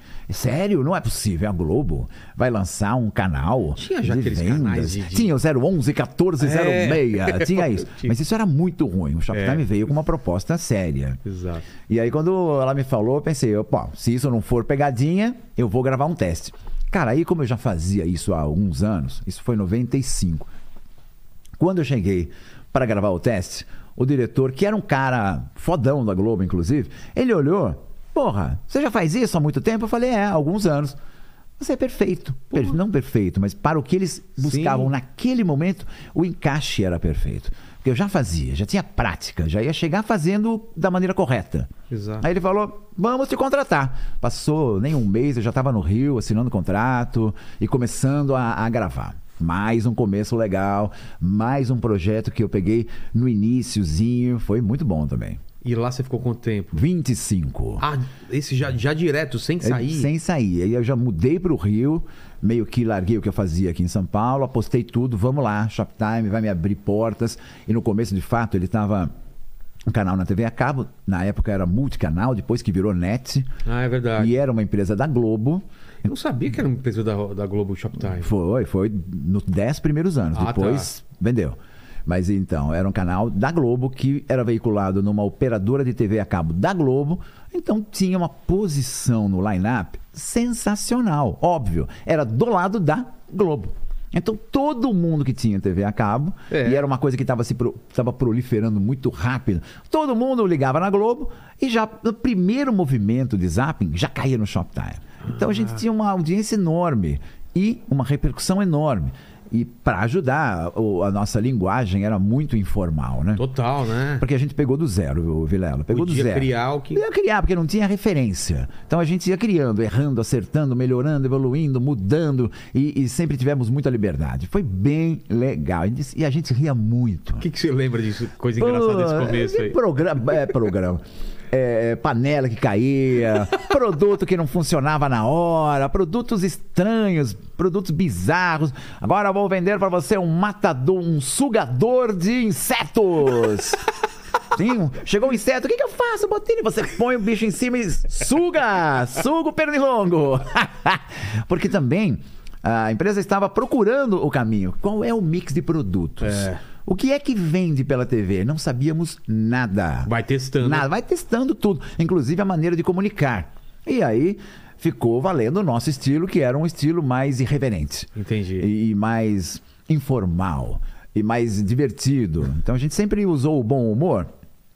Sério? Não é possível. A Globo vai lançar um canal Tinha já de aqueles vendas. canais de- de- Tinha o 011 1406, É. tinha isso. Tinha. Mas isso era muito ruim. O Shoptime É. veio com uma proposta séria. Exato. E aí, quando ela me falou, eu pensei, eu, pô, se isso não for pegadinha, eu vou gravar um teste. Cara, aí como eu já fazia isso há alguns anos, isso foi em 95. Quando eu cheguei para gravar o teste, o diretor, que era um cara fodão da Globo, inclusive, ele olhou, porra, você já faz isso há muito tempo? Eu falei, é, há alguns anos. Você é perfeito. Per- Não perfeito, mas para o que eles buscavam Sim. naquele momento, o encaixe era perfeito. Porque eu já fazia, já tinha prática, já ia chegar fazendo da maneira correta. Exato. Aí ele falou: vamos te contratar. Passou nem um mês, eu já estava no Rio assinando contrato e começando a, a gravar. Mais um começo legal, mais um projeto que eu peguei no iníciozinho. Foi muito bom também. E lá você ficou quanto tempo? 25. Ah, esse já, já direto, sem É, sair? Sem sair. Aí eu já mudei para o Rio, meio que larguei o que eu fazia aqui em São Paulo, apostei tudo, vamos lá, Shoptime vai me abrir portas. E no começo, de fato, ele estava um canal na TV a cabo, na época era multicanal, depois que virou net, Ah, é verdade. e era uma empresa da Globo. Eu não sabia que era um peso da, da Globo Shoptime. Foi, foi nos 10 primeiros anos. Ah, Depois vendeu. Mas então, era um canal da Globo que era veiculado numa operadora de TV a cabo da Globo. Então tinha uma posição no line-up sensacional, óbvio. Era do lado da Globo. Então todo mundo que tinha TV a cabo, É. e era uma coisa que estava pro, tava proliferando muito rápido, todo mundo ligava na Globo e já no primeiro movimento de zapping já caía no Shoptime. Então a gente tinha uma audiência enorme e uma repercussão enorme. E para ajudar, o- a nossa linguagem era muito informal, né? Total, né? Porque a gente pegou do zero, o Vilela. Pegou Podia do zero. criar o que- Ia criar, porque não tinha referência. Então a gente ia criando, errando, acertando, melhorando, evoluindo, mudando. E, e sempre tivemos muita liberdade. Foi bem legal. E disse- E a gente ria muito. O que, que você lembra disso? Coisa engraçada desse começo aí. Programa, é, programa. É, panela que caía, produto que não funcionava na hora, produtos estranhos, produtos bizarros. Agora eu vou vender pra você um matador, um sugador de insetos. Sim, um- chegou um inseto, o que, que eu faço, Botini? Você põe o bicho em cima e suga! Suga o pernilongo! Porque também a empresa estava procurando o caminho. Qual é o mix de produtos? É. O que é que vende pela TV? Não sabíamos nada. Vai testando. Nada, vai testando tudo, inclusive a maneira de comunicar. E aí ficou valendo o nosso estilo, que era um estilo mais irreverente Entendi. e, e mais informal e mais divertido. Então a gente sempre usou o bom humor